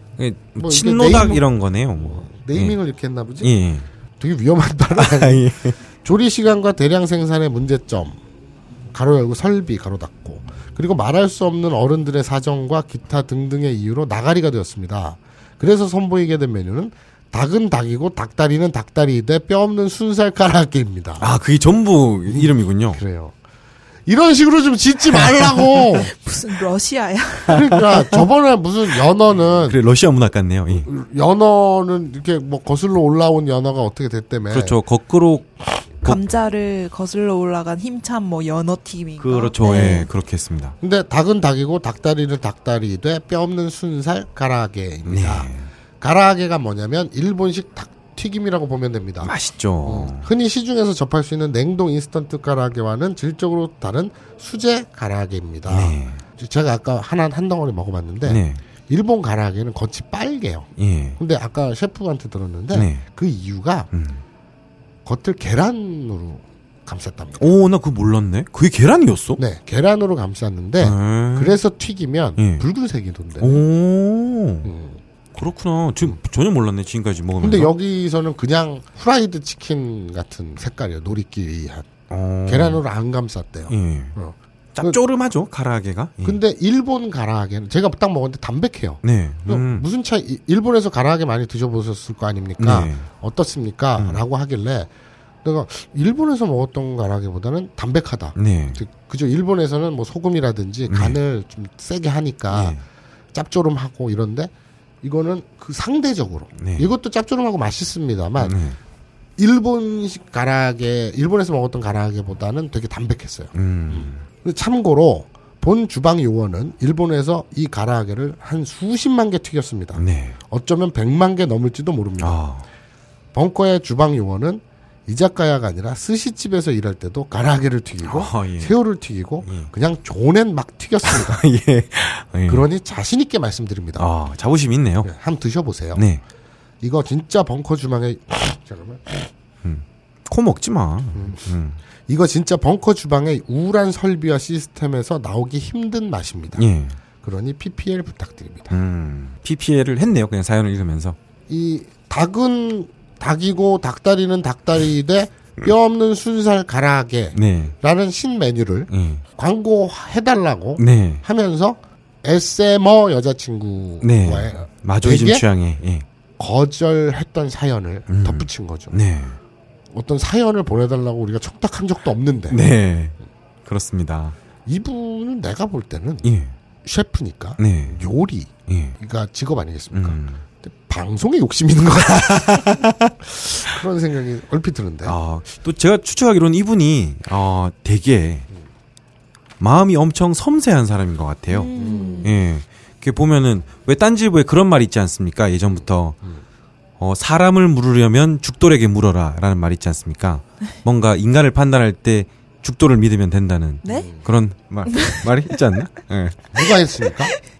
예, 뭐 이게 친노닭 네이밍- 이런 거네요. 뭐. 네이밍을 이렇게 했나 보지? 예. 예. 되게 위험한 단어 아, 예. 조리 시간과 대량 생산의 문제점 가로 열고 설비 가로 닫고 그리고 말할 수 없는 어른들의 사정과 기타 등등의 이유로 나가리가 되었습니다. 그래서 선보이게 된 메뉴는 닭은 닭이고 닭다리는 닭다리이되 뼈 없는 순살 까라기입니다. 아, 그게 전부 이름이군요. 그래요. 이런 식으로 좀 짓지 말라고. 무슨 러시아야? 뭐 그러니까 저번에 무슨 연어는 그래 러시아 문학 같네요. 예. 연어는 이렇게 뭐 거슬러 올라온 연어가 어떻게 됐다며. 그렇죠. 거꾸로 감자를 거슬러 올라간 힘찬 뭐 연어 팀인가? 아, 그렇죠. 네. 예, 그렇게 했습니다. 근데 닭은 닭이고 닭다리는 닭다리되 뼈 없는 순살 가라게입니다. 네. 가라게가 뭐냐면 일본식 닭 튀김이라고 보면 됩니다. 맛있죠. 흔히 시중에서 접할 수 있는 냉동 인스턴트 가라게와는 질적으로 다른 수제 가라게입니다. 네. 제가 아까 하나 한 덩어리 먹어봤는데 네. 일본 가라게는 겉이 빨개요. 예. 근데 아까 셰프한테 들었는데 네. 그 이유가 음. 겉을 계란으로 감쌌답니다. 오, 나 그거 몰랐네. 그게 계란이었어? 네, 계란으로 감쌌는데 아. 그래서 튀기면 예. 붉은색이 돈대. 오. 음. 그렇구나. 지금 전혀 몰랐네. 지금까지 먹으면서. 근데 여기서는 그냥 후라이드 치킨 같은 색깔이에요. 노리끼리한 어. 계란으로 안 감쌌대요. 예. 어. 짭조름하죠. 가라아게가. 예. 근데 일본 가라아게는 제가 딱 먹었는데 담백해요. 네. 그래서 음. 무슨 차이? 이- 일본에서 가라아게 많이 드셔보셨을 거 아닙니까? 네. 음. 어떻습니까?라고 하길래 내가 일본에서 먹었던 가라아게보다는 담백하다. 네. 그죠? 일본에서는 뭐 소금이라든지 음. 간을 좀 세게 아, 하니까 예. 짭조름하고 이런데 이거는 그 상대적으로 네. 이것도 짭조름하고 맛있습니다만 예. 네. 일본식 가라게 일본에서 먹었던 가라게보다는 되게 담백했어요. 음. 근데 참고로 본 주방 요원은 일본에서 이 가라게를 한 수십만 개 튀겼습니다. 네. 어쩌면 백만 개 넘을지도 모릅니다. 아. 벙커의 주방 요원은 이자카야가 아니라 스시집에서 일할 때도 가라게를 튀기고 아, 예. 새우를 튀기고 예. 아, 그냥 조낸 막 튀겼습니다. 예. 예. 그러니 자신 있게 말씀드립니다. 아, 자부심 있네요. 예, 한번 드셔보세요. 네. 이거 진짜 벙커 주방의 잠깐만. 코 먹지 마. 음. 이거 진짜 벙커 주방의 우울한 설비와 시스템에서 나오기 힘든 맛입니다. 예. 그러니 PPL 부탁드립니다. 음. PPL을 했네요. 그냥 사연을 읽으면서. 이 닭은 닭이고 닭다리는 닭다리인데 음. 뼈 없는 순살 가라게 네. 라는 신메뉴를 예. 광고해달라고 네. 하면서 SM어 여자친구와의 네. 마조이즘 되게? 취향에. 예. 거절했던 사연을 음. 덧붙인 거죠. 네. 어떤 사연을 보내달라고 우리가 척탁한 적도 없는데 네. 그렇습니다. 이분은 내가 볼 때는 예. 셰프니까 네. 요리가 예. 직업 아니겠습니까? 음. 근데 방송에 욕심 있는 거 같아. 그런 생각이 얼핏 드는데. 아, 또 제가 추측하기로는 이분이 어, 되게 마음이 엄청 섬세한 사람인 것 같아요. 음. 예. 이렇게 보면은 왜 딴지부에 그런 말 있지 않습니까? 예전부터 어, 사람을 물으려면 죽돌에게 물어라라는 말 있지 않습니까? 뭔가 인간을 판단할 때 죽돌을 믿으면 된다는 네? 그런 말 말이 있지 않나? 예. 누가 했습니까?